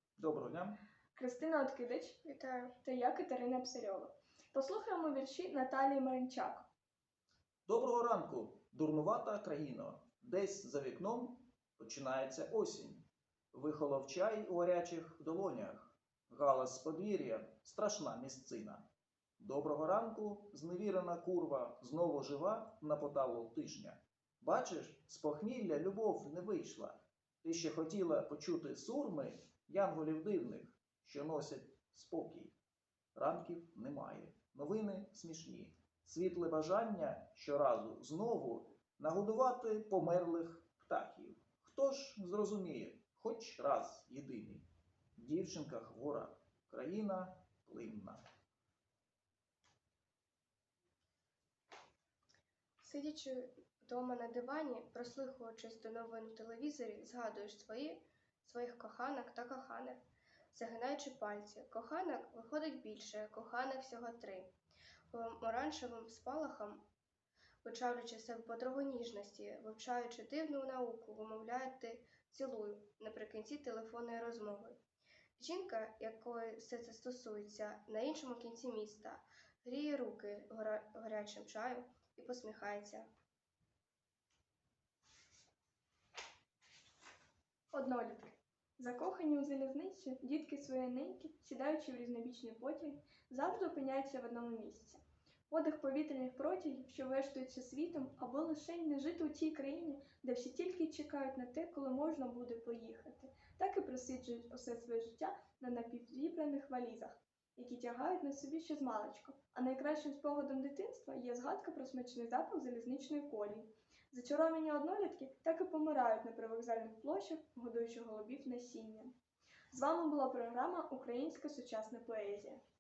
Доброго дня. Христина Откидич Вітаю. та я Катерина Псарьова. Послухаємо вірші Наталії Маринчак. Доброго ранку, дурнувата країно. Десь за вікном починається осінь. Вихолов чай у гарячих долонях. Галас подвір'я, страшна місцина. Доброго ранку, зневірена курва, знову жива на поталу тижня. Бачиш, з похмілля любов не вийшла. Ти ще хотіла почути сурми янголів дивних, що носять спокій. Ранків немає, новини смішні. Світле бажання щоразу знову нагодувати померлих птахів. Хто ж зрозуміє, хоч раз єдиний. Дівчинка хвора, країна плинна. Сидячи вдома на дивані, прослухаючись до новин в телевізорі, згадуєш свої, своїх коханок та коханих, загинаючи пальці. Коханок виходить більше, коханих всього три. Оранжевим спалахом, вичавлюючи себе подругу ніжності, вивчаючи дивну науку, вимовляєте цілую наприкінці телефонної розмови. Жінка, якої все це стосується, на іншому кінці міста, гріє руки гарячим чаєм і посміхається. Однолітки. Закохані у залізницю, дітки своєї неньки, сідаючи в різнобічні потяги, завжди опиняються в одному місці. Подих повітряних протягів, що вештуються світом, аби лише не жити у тій країні, де всі тільки чекають на те, коли можна буде поїхати, так і просиджують усе своє життя на напівзібраних валізах, які тягають на собі ще з маличку. А найкращим спогадом дитинства є згадка про смачний запах залізничної колії. Зачаровані однолітки так і помирають на привокзальних площах, годуючи голубів насінням. З вами була програма Українська сучасна поезія.